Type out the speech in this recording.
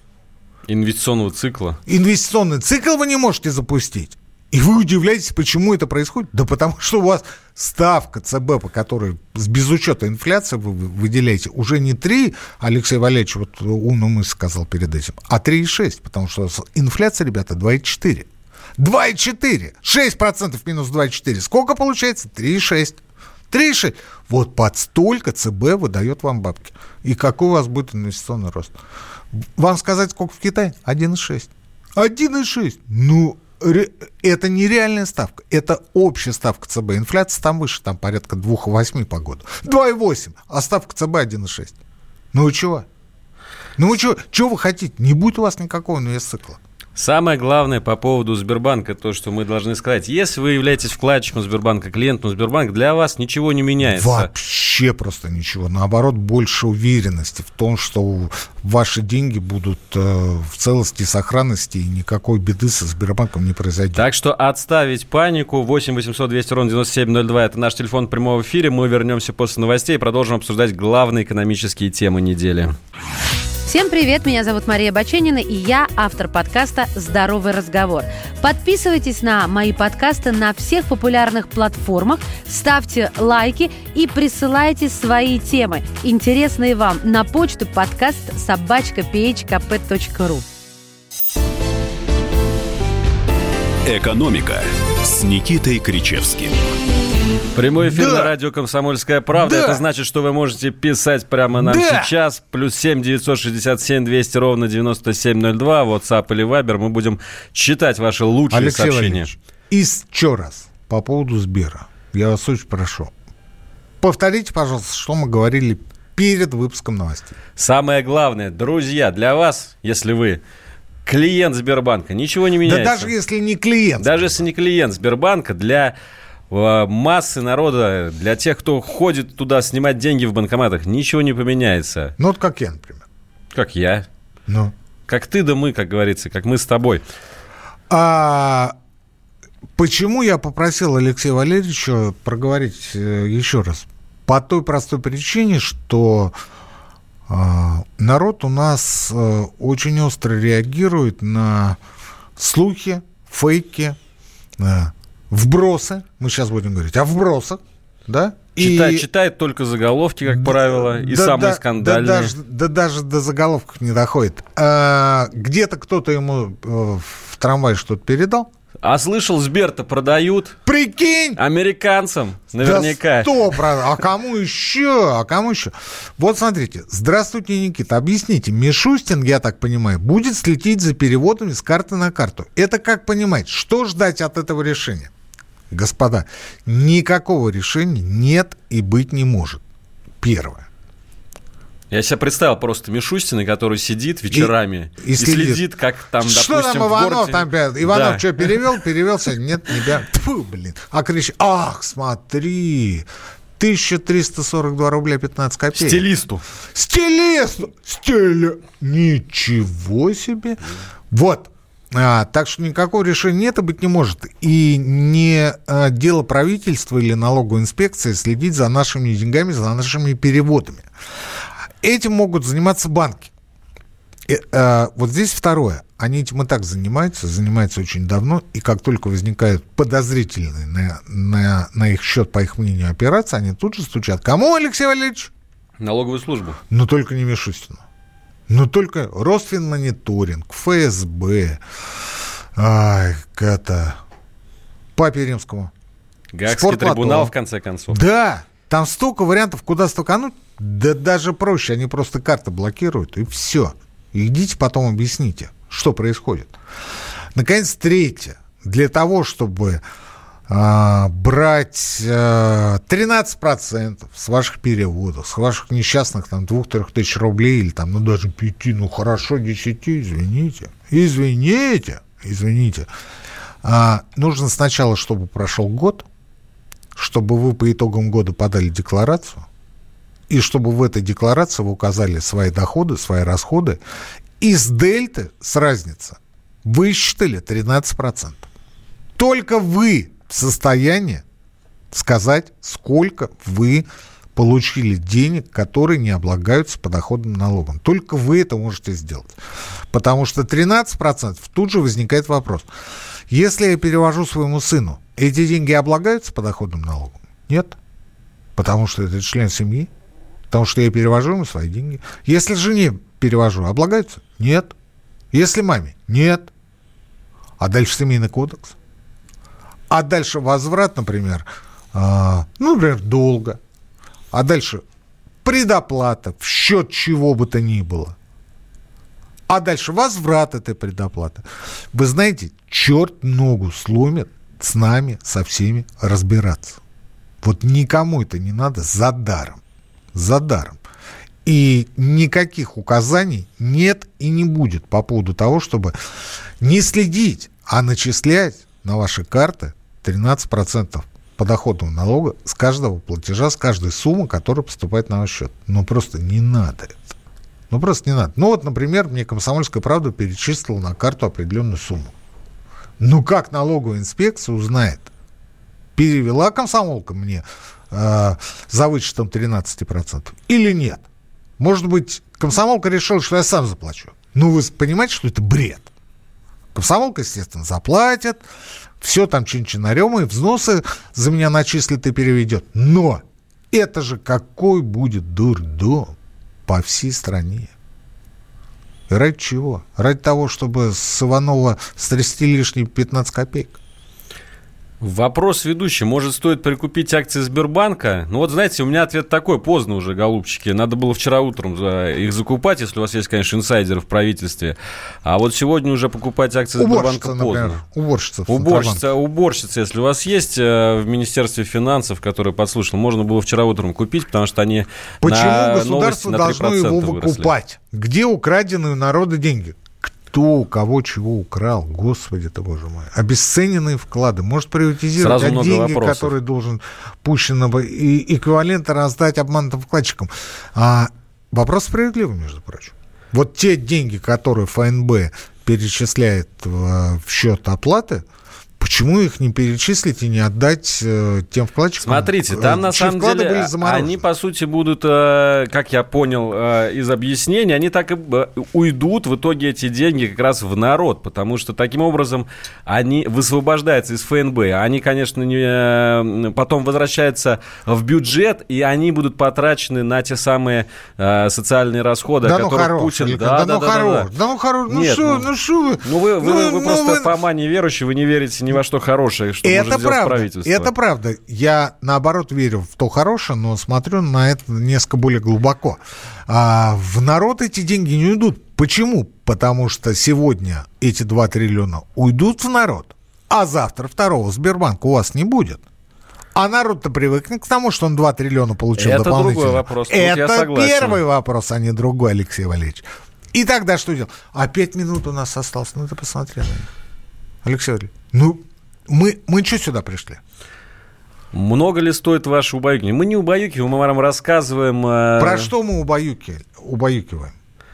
Инвестиционного цикла. Инвестиционный цикл вы не можете запустить. И вы удивляетесь, почему это происходит? Да потому что у вас ставка ЦБ, по которой без учета инфляции вы выделяете, уже не 3, Алексей Валерьевич вот умную мысль сказал перед этим, а 3,6, потому что инфляция, ребята, 2,4. 2,4. 6% минус 2,4. Сколько получается? 3,6. 3,6. Вот под столько ЦБ выдает вам бабки. И какой у вас будет инвестиционный рост? Вам сказать, сколько в Китае? 1,6. 1,6. Ну, это не реальная ставка, это общая ставка ЦБ. Инфляция там выше, там порядка 2,8 по году. 2,8, а ставка ЦБ 1,6. Ну чего? Ну что, чего вы хотите? Не будет у вас никакого инвестцикла. Самое главное по поводу Сбербанка, то, что мы должны сказать. Если вы являетесь вкладчиком Сбербанка, клиентом Сбербанка, для вас ничего не меняется. Вообще просто ничего. Наоборот, больше уверенности в том, что ваши деньги будут э, в целости и сохранности, и никакой беды со Сбербанком не произойдет. Так что отставить панику. 8 800 200 ровно 9702 – это наш телефон в прямом эфире. Мы вернемся после новостей и продолжим обсуждать главные экономические темы недели. Всем привет, меня зовут Мария Баченина, и я автор подкаста «Здоровый разговор». Подписывайтесь на мои подкасты на всех популярных платформах, ставьте лайки и присылайте свои темы, интересные вам, на почту подкаст собачка phkp.ru. «Экономика» с Никитой Кричевским. Прямой эфир да. на радио «Комсомольская правда». Да. Это значит, что вы можете писать прямо нам да. сейчас. Плюс семь девятьсот шестьдесят семь двести ровно девяносто семь ноль два. WhatsApp или Viber. Мы будем читать ваши лучшие Алексей сообщения. И еще раз по поводу Сбера. Я вас очень прошу. Повторите, пожалуйста, что мы говорили перед выпуском новостей. Самое главное, друзья, для вас, если вы клиент Сбербанка, ничего не меняется. Да даже если не клиент. Даже если не клиент Сбербанка, для массы народа, для тех, кто ходит туда снимать деньги в банкоматах, ничего не поменяется. Ну, вот как я, например. Как я. Ну. Как ты да мы, как говорится, как мы с тобой. А почему я попросил Алексея Валерьевича проговорить э, еще раз? По той простой причине, что э, народ у нас э, очень остро реагирует на слухи, фейки, э, вбросы, мы сейчас будем говорить о вбросах, да? Читает, и... читает только заголовки, как да, правило, и да, самые да, скандальные. Да даже, да даже до заголовков не доходит. А, где-то кто-то ему э, в трамвае что-то передал, а слышал, Сбер-то продают. Прикинь! Американцам, наверняка. Да сто А кому еще? А кому еще? Вот смотрите. Здравствуйте, Никита. Объясните, Мишустин, я так понимаю, будет следить за переводами с карты на карту. Это как понимать? Что ждать от этого решения? Господа, никакого решения нет и быть не может. Первое. Я себе представил просто Мишустина, который сидит вечерами и, и, и следит. следит, как там, что допустим, там Иванов там Иванов да. что, перевел, перевелся? Нет, не пер... Фу, блин. А кричит, ах, смотри, 1342 рубля 15 копеек. Стилисту. Стилисту! Стили... Ничего себе! Вот. А, так что никакого решения нет и быть не может. И не а, дело правительства или налоговой инспекции следить за нашими деньгами, за нашими переводами. Этим могут заниматься банки. И, а, вот здесь второе. Они этим и так занимаются, занимаются очень давно, и как только возникают подозрительные на, на, на их счет, по их мнению, операции, они тут же стучат. Кому, Алексей Валерьевич? Налоговую службу. Но только не Мишустину. Но только Росфинмониторинг, ФСБ, ай, это, Папе Римскому. Гаагский трибунал, в конце концов. Да, там столько вариантов, куда стукануть. Да даже проще, они просто карты блокируют, и все. Идите потом объясните, что происходит. Наконец, третье. Для того, чтобы а, брать а, 13% с ваших переводов, с ваших несчастных там 2-3 тысяч рублей или там, ну даже 5, ну хорошо, 10, извините, извините, извините. А, нужно сначала, чтобы прошел год, чтобы вы по итогам года подали декларацию, и чтобы в этой декларации вы указали свои доходы, свои расходы, из дельты с разницы высчитали 13%. Только вы в состоянии сказать, сколько вы получили денег, которые не облагаются подоходным налогом. Только вы это можете сделать. Потому что 13% тут же возникает вопрос. Если я перевожу своему сыну, эти деньги облагаются подоходным налогом? Нет. Потому что это член семьи. Потому что я перевожу ему свои деньги. Если жене перевожу, облагаются? Нет. Если маме? Нет. А дальше семейный кодекс. А дальше возврат, например, э, ну, например, долго. А дальше предоплата в счет чего бы то ни было. А дальше возврат этой предоплаты. Вы знаете, черт ногу сломит с нами, со всеми разбираться. Вот никому это не надо за даром. За даром. И никаких указаний нет и не будет по поводу того, чтобы не следить, а начислять на ваши карты 13% подоходного налога с каждого платежа, с каждой суммы, которая поступает на ваш счет. Ну, просто не надо это. Ну, просто не надо. Ну, вот, например, мне «Комсомольская правда» перечислила на карту определенную сумму. Ну, как налоговая инспекция узнает? Перевела комсомолка мне э, за вычетом 13% или нет? Может быть, комсомолка решила, что я сам заплачу. Ну, вы понимаете, что это бред? Комсомолка, естественно, заплатит, все там чин-чинарем, и взносы за меня начислит и переведет. Но это же какой будет дурдом по всей стране. И ради чего? Ради того, чтобы с Иванова стрясти лишние 15 копеек. Вопрос ведущий. Может, стоит прикупить акции Сбербанка? Ну вот, знаете, у меня ответ такой. Поздно уже, голубчики. Надо было вчера утром их закупать, если у вас есть, конечно, инсайдеры в правительстве. А вот сегодня уже покупать акции Сбербанка поздно. Например. Уборщица. Уборщица, уборщица, если у вас есть э, в Министерстве финансов, который подслушал, можно было вчера утром купить, потому что они Почему на государство должно его выкупать? Выросли. Где украденные народы деньги? Кто у кого чего украл, господи ты, боже мой. Обесцененные вклады. Может приватизировать Сразу а деньги, вопросов. которые должен пущено бы, и эквиваленты раздать обманутым вкладчикам. А вопрос справедливый, между прочим. Вот те деньги, которые ФНБ перечисляет в, в счет оплаты, Почему их не перечислить и не отдать э, тем вкладчикам? Смотрите, там на самом деле они, по сути, будут, э, как я понял э, из объяснений, они так и э, уйдут в итоге эти деньги как раз в народ, потому что таким образом они высвобождаются из ФНБ. Они, конечно, не, э, потом возвращаются в бюджет, и они будут потрачены на те самые э, социальные расходы, да о которых ну Путин... Да, да, да, ну да, хорош, да, да. да ну хорош, ну что, ну что вы? Ну вы, вы, ну, вы, вы ну, просто вы... по мане верующие, вы не верите ни во что хорошее, что это может правда, правительство. Это правда. Я, наоборот, верю в то хорошее, но смотрю на это несколько более глубоко. А, в народ эти деньги не уйдут. Почему? Потому что сегодня эти 2 триллиона уйдут в народ, а завтра второго Сбербанка у вас не будет. А народ-то привыкнет к тому, что он 2 триллиона получил Это дополнительно. другой вопрос. Это первый вопрос, а не другой, Алексей Валерьевич. И тогда что делать? А пять минут у нас осталось. Ну, ты посмотри на них. Алексей Валерьевич, ну, мы, мы что сюда пришли? Много ли стоит ваше убаюкивание? Мы не убаюкиваем, мы вам рассказываем... Э... Про что мы убаюки, убаюкиваем?